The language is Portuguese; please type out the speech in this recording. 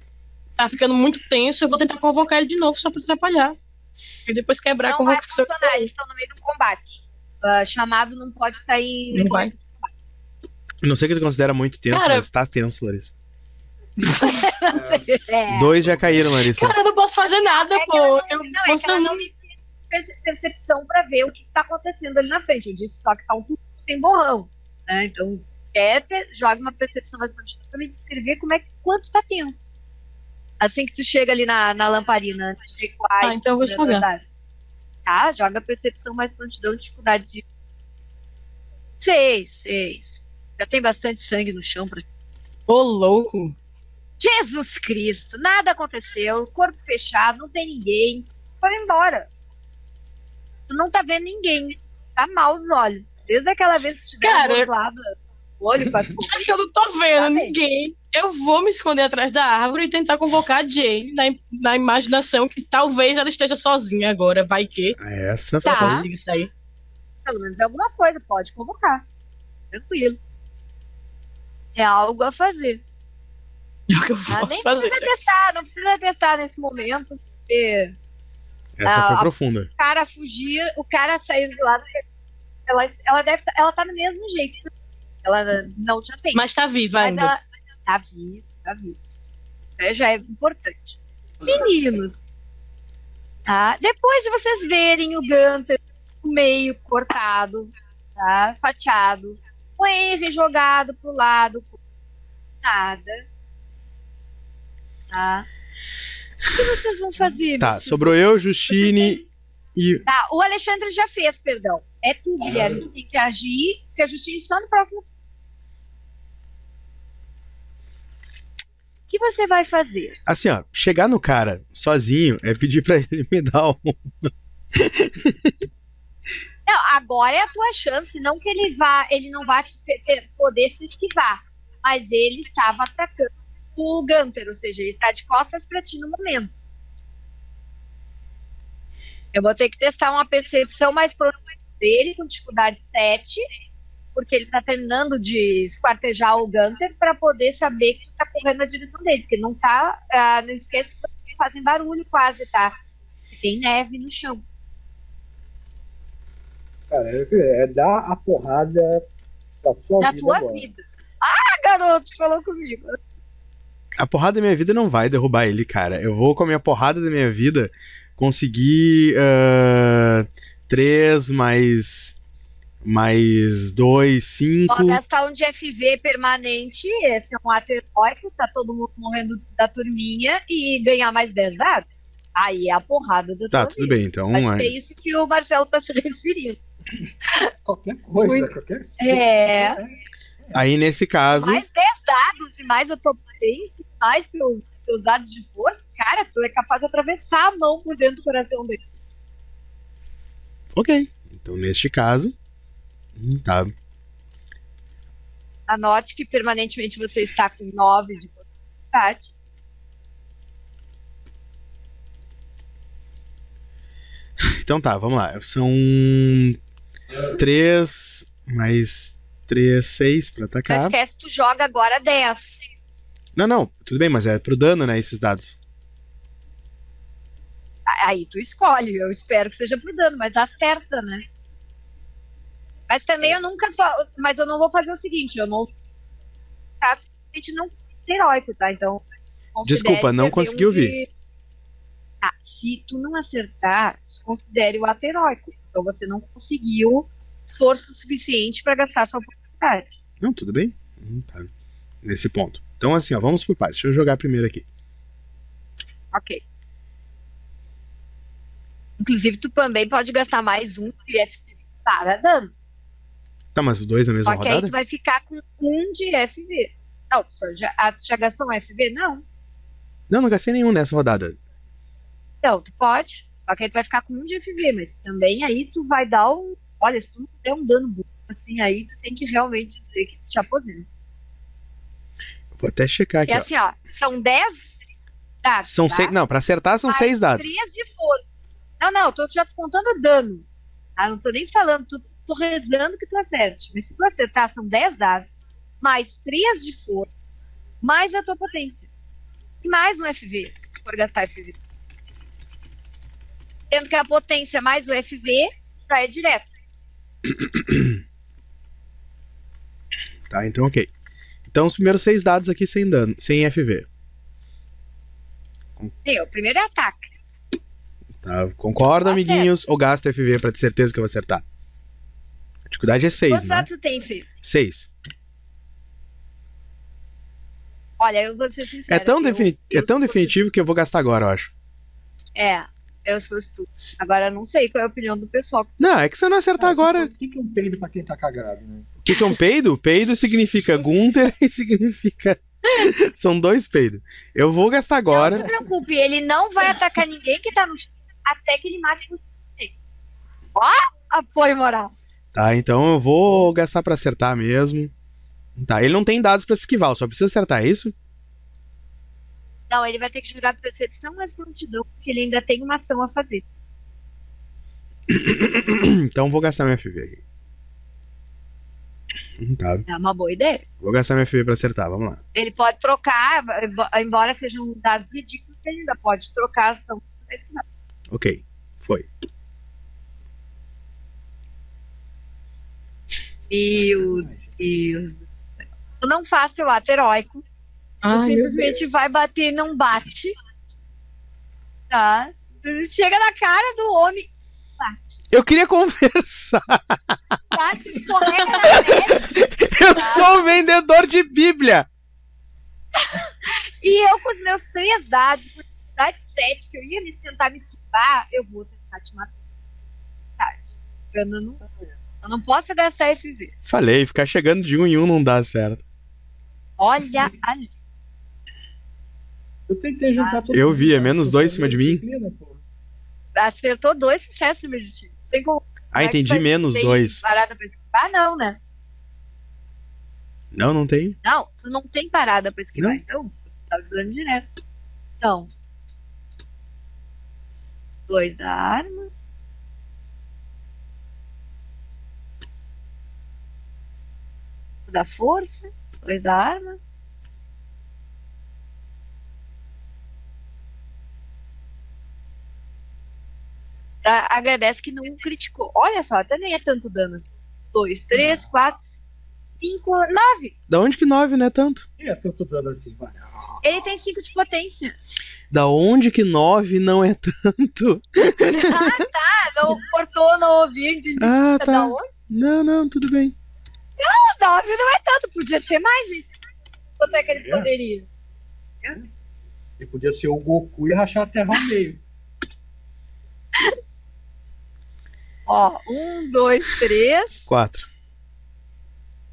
tá ficando muito tenso, eu vou tentar convocar ele de novo só pra atrapalhar. E depois quebrar a não vai convocação. funcionar, eles estão no meio do combate. Ah, chamado não pode sair. Não vai. Eu não sei o que tu considera muito tenso, Cara- mas tá tenso, Larissa. É. Dois já caíram, Larissa. Cara, eu não posso fazer nada, É que pô. ela Eu não, não, é que posso ela não me percepção pra ver o que tá acontecendo ali na frente. Eu disse só que tá um tem borrão. Né? Então, é, joga uma percepção mais profunda pra me descrever como é que quanto tá tenso. Assim que tu chega ali na, na lamparina, antes de recuar. Ah, então eu vou jogar. Tá? Joga percepção mais prontidão, dificuldade de. Seis, seis. Já tem bastante sangue no chão pra Ô, louco. Jesus Cristo, nada aconteceu, corpo fechado, não tem ninguém, foi embora. Tu não tá vendo ninguém, tá mal os olhos. Desde aquela vez que te Cara, uma olho que eu não tô vendo Tá ninguém. Eu vou me esconder atrás da árvore e tentar convocar a Jane na, na imaginação que talvez ela esteja sozinha agora. Vai que Ah, Essa Tá. foi. consiga sair. Pelo menos alguma coisa, pode convocar. Tranquilo. É algo a fazer. É o que eu Ah, posso nem fazer. precisa testar, não precisa testar nesse momento, porque Essa Ah, foi a- profunda. o cara fugir, o cara sair de lá, ela, ela deve tá- ela tá do mesmo jeito. Ela não te atende. Mas tá viva Mas ainda. ela tá viva, tá viva. É, já é importante. Meninos, tá? Depois de vocês verem o Gunter no meio cortado, tá? Fatiado, o Henry jogado pro lado, nada, tá? O que vocês vão fazer? Tá, sobrou eu, Justine e. Tá, o Alexandre já fez, perdão. É tu, Guilherme, que tem que agir, porque a justiça só no próximo. O que você vai fazer? Assim, ó, chegar no cara sozinho é pedir pra ele me dar um. Não, agora é a tua chance, não que ele vá, ele não vá te pe- poder se esquivar, mas ele estava atacando o Gunter, ou seja, ele tá de costas pra ti no momento. Eu vou ter que testar uma percepção mais próxima dele, com dificuldade 7, porque ele tá terminando de esquartejar o Gunter para poder saber que tá correndo na direção dele, porque não tá, ah, não esqueça que vocês fazem barulho quase, tá? Tem neve no chão. Cara, é, é dar a porrada da sua na vida tua agora. vida. Ah, garoto, falou comigo. A porrada da minha vida não vai derrubar ele, cara. Eu vou com a minha porrada da minha vida conseguir três mais mais dois, cinco. Pode gastar um de FV permanente, esse é um ato heróico, tá todo mundo morrendo da turminha, e ganhar mais 10 dados. Aí é a porrada da Tá, tudo vida. bem, então. Acho é. que é isso que o Marcelo tá se referindo. Qualquer coisa, Muito. qualquer É. Aí nesse caso, Mais 10 dados e mais a tua potência, mais teus, teus dados de força, cara, tu é capaz de atravessar a mão por dentro do coração dele. ok. Então neste caso, tá. Anote que permanentemente você está com 9 de possibilidade. Então tá, vamos lá. São três mais três, seis pra Não atacar. esquece, tu joga agora 10. Não, não, tudo bem, mas é pro dano, né, esses dados. Aí tu escolhe, eu espero que seja pro dano, mas acerta, né? Mas também eu nunca fa- Mas eu não vou fazer o seguinte, eu não. Tá, simplesmente não heróico, tá? Então. Desculpa, não consegui um ouvir. de- Ah, se tu não acertar, desconsidere o ato heróico. Então você não conseguiu esforço suficiente para gastar sua oportunidade. Não, tudo bem. Hum, tá. Nesse ponto. Então, assim, ó, vamos por partes. Deixa eu jogar primeiro aqui. Ok. Inclusive, tu também pode gastar mais um FV para dano. Tá, mas os dois na mesma Só que aí rodada? tu vai ficar com um de FV. Não, tu só já, ah, tu já gastou um FV? Não. Não, não gastei nenhum nessa rodada. Então, tu pode. Só que aí tu vai ficar com um de FV, mas também aí tu vai dar um. Olha, se tu não der um dano bom, assim, aí tu tem que realmente dizer que te aposenta. Vou até checar aqui, E ó. assim, ó, são 10 dados. São tá? seis. Não, pra acertar são Mais seis dados. Três de força. Não, não, eu tô já descontando dano. Ah, não tô nem falando, tô, tô rezando que tu acerte. Mas se tu acertar, são 10 dados, mais 3 de força, mais a tua potência. E mais um FV, se tu for gastar FV. Sendo que a potência mais o FV já é direto. Tá, então ok. Então os primeiros seis dados aqui sem dano, sem FV. Sim, o primeiro é ataque. Tá, concorda, Tá amiguinhos? Ou gasta FV pra ter certeza que eu vou acertar? A dificuldade é seis, Quantos né? tu tem, Fê? Seis. Olha, eu vou ser É sincero. tão, eu- defini- é eu tão se fosse- definitivo que eu vou gastar agora, eu acho. É, eu se fosse tu. Agora eu não sei qual é a opinião do pessoal. Não, é que se eu não acertar Ah, agora. O que, que é um peido pra quem tá cagado, né? O que, que é um peido? Peido significa Gunter e significa. São dois peidos. Eu vou gastar Não agora. se preocupe, ele não vai atacar ninguém que tá no chão até que ele mate você. Ó, apoio moral. Tá, então eu vou gastar pra acertar mesmo. Tá, ele não tem dados pra se esquivar, eu só preciso acertar é isso? Não, ele vai ter que jogar percepção mais prontidão, porque ele ainda tem uma ação a fazer. Então eu vou gastar minha FV aqui. Hum, Tá, É uma boa ideia. vou gastar minha FV pra acertar, vamos lá. Ele pode trocar, embo- embora sejam dados ridículos, ele ainda pode trocar a ação. pra esquivar. Ok, foi. Meu Deus do céu. Tu não faz teu ato heróico. Meu simplesmente vai bater e não bate. Tá? Chega na cara do homem. Bate. Eu queria conversar. Bate, escorrega na neve. Eu sou o vendedor de Bíblia. E eu com os meus três dados, com dificuldade 7, que eu ia me tentar me esquivar, eu vou tentar te matar. Tá. Eu não, eu não posso gastar FV. Falei, ficar chegando de um em um não dá certo. Olha ali. Eu tentei juntar tudo. Eu vi, é menos dois em cima de mim? Acertou dois sucessos em cima de ti. Tem como. Ah, entendi, menos tem dois. Parada pra esquivar? Não, né? Não, não tem. Não, tu não tem parada pra esquivar, Não. então. Tá dando direto. Então. Dois da arma. Da força. Dois da arma. Ah, Agradece que não criticou. Olha só, até nem é tanto dano assim. Dois, três, quatro, cinco, nove. Da onde que 9 não é tanto? É, tanto dando assim, vai. Ele tem 5 de potência. Da onde que 9 não é tanto? ah, tá. Não cortou, não ouviu, entendi. Ah, tá. onde? Não, não, tudo bem. 9 não é tanto. Podia ser mais, gente. Quanto é que ele É. poderia? Ele podia ser o Goku e rachar a terra ao meio. Ó, um, dois, três. 4.